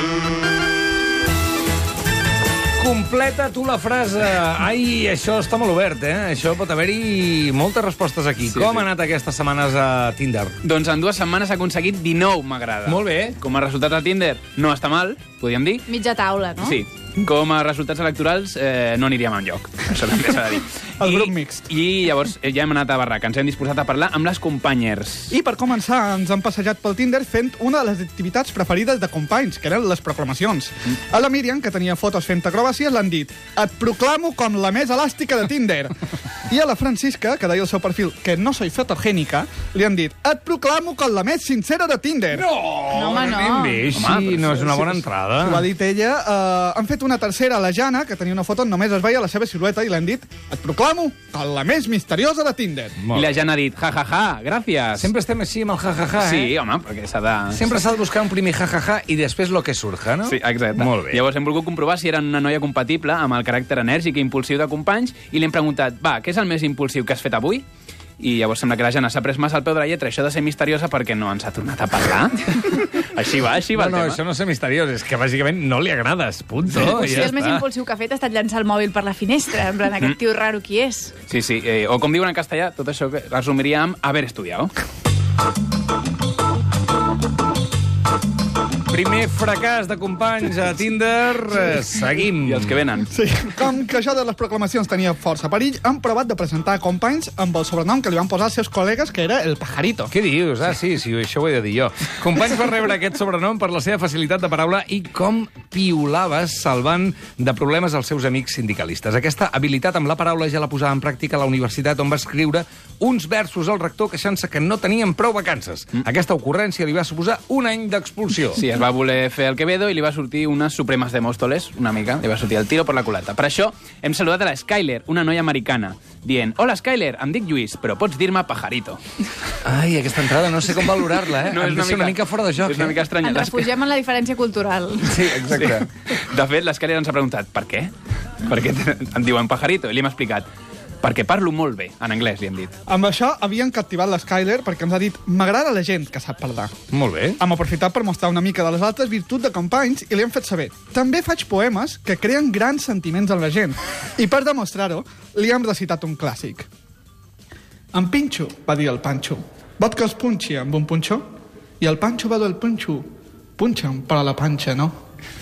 Completa tu la frase. Ai, això està molt obert, eh? Això pot haver-hi moltes respostes aquí. Sí, Com sí. ha anat aquestes setmanes a Tinder? Doncs en dues setmanes ha aconseguit 19 m'agrada. Molt bé. Com a resultat de Tinder, no està mal, podríem dir. Mitja taula, no? Sí, com a resultats electorals eh, no aniríem enlloc, això també s'ha de dir. El I- grup mixt. I llavors eh, ja hem anat a Barraca, ens hem disposat a parlar amb les companyers. I per començar, ens han passejat pel Tinder fent una de les activitats preferides de companys, que eren les proclamacions. A la Míriam, que tenia fotos fent acrobàcies, l'han dit et proclamo com la més elàstica de Tinder. I a la Francisca, que deia al seu perfil que no soy fotogénica, li han dit et proclamo com la més sincera de Tinder. No, home, no. Ben bé, sí, però no és una bona sí, entrada. Ho ha dit ella. Uh, han fet una tercera a la Jana, que tenia una foto on només es veia la seva silueta, i l'han dit et proclamo com la més misteriosa de Tinder. Molt I la Jana ha dit, ja, ja, ja, gràcies. Sempre estem així amb el ja-ja-ja, eh? Sí, home, perquè s'ha de... Sempre s'ha de buscar un primer jajaja i després lo que surja, no? Sí, exacte. Molt bé. Llavors hem volgut comprovar si era una noia compatible amb el caràcter enèrgic i impulsiu de companys i li hem preguntat, va, què és el més impulsiu que has fet avui? I llavors sembla que la Jana s'ha pres massa al peu de la lletra, això de ser misteriosa perquè no ens ha tornat a parlar. així va, així va no, no, el tema. això no és ser misteriós, és que bàsicament no li agrades, punto. O sigui, ja el més està. impulsiu que ha fet ha estat llançar el mòbil per la finestra, en plan, Mm. aquest tio raro qui és. Sí, sí, eh, o com diuen en castellà, tot això que resumiria amb haver estudiat. Primer fracàs de companys a Tinder. eh, Seguim. I els que venen. Sí, com que això de les proclamacions tenia força perill, han provat de presentar companys amb el sobrenom que li van posar els seus col·legues, que era el pajarito. Què dius? Ah, sí, sí, això ho he de dir jo. Companys va rebre aquest sobrenom per la seva facilitat de paraula i com piolava salvant de problemes als seus amics sindicalistes. Aquesta habilitat amb la paraula ja la posava en pràctica a la universitat on va escriure uns versos al rector queixant-se que no tenien prou vacances. Aquesta ocurrència li va suposar un any d'expulsió. Sí, es va voler fer el Quevedo i li va sortir unes supremes de Mòstoles, una mica, li va sortir el tiro per la culata. Per això hem saludat a la Skyler, una noia americana, dient Hola, Skyler, em dic Lluís, però pots dir-me Pajarito. Ai, aquesta entrada no sé com valorar-la, eh? No, em deixa una mica fora de joc. eh? És una mica estranya. Ens La- refugiem en la diferència cultural. Sí, exacte. Sí. De fet, l'Escàlia ens ha preguntat per què? Per què te- em diuen pajarito? I li hem explicat perquè parlo molt bé, en anglès, li hem dit. Amb això havien captivat la Skyler perquè ens ha dit m'agrada la gent que sap parlar. Molt bé. Hem aprofitat per mostrar una mica de les altres virtuts de companys i li hem fet saber. També faig poemes que creen grans sentiments en la gent. I per demostrar-ho, li hem recitat un clàssic. Em pinxo, va dir el Panxo. Vot que els punxi amb un punxó? I el Panxo va dur el punxo. Punxa'm, però la panxa no.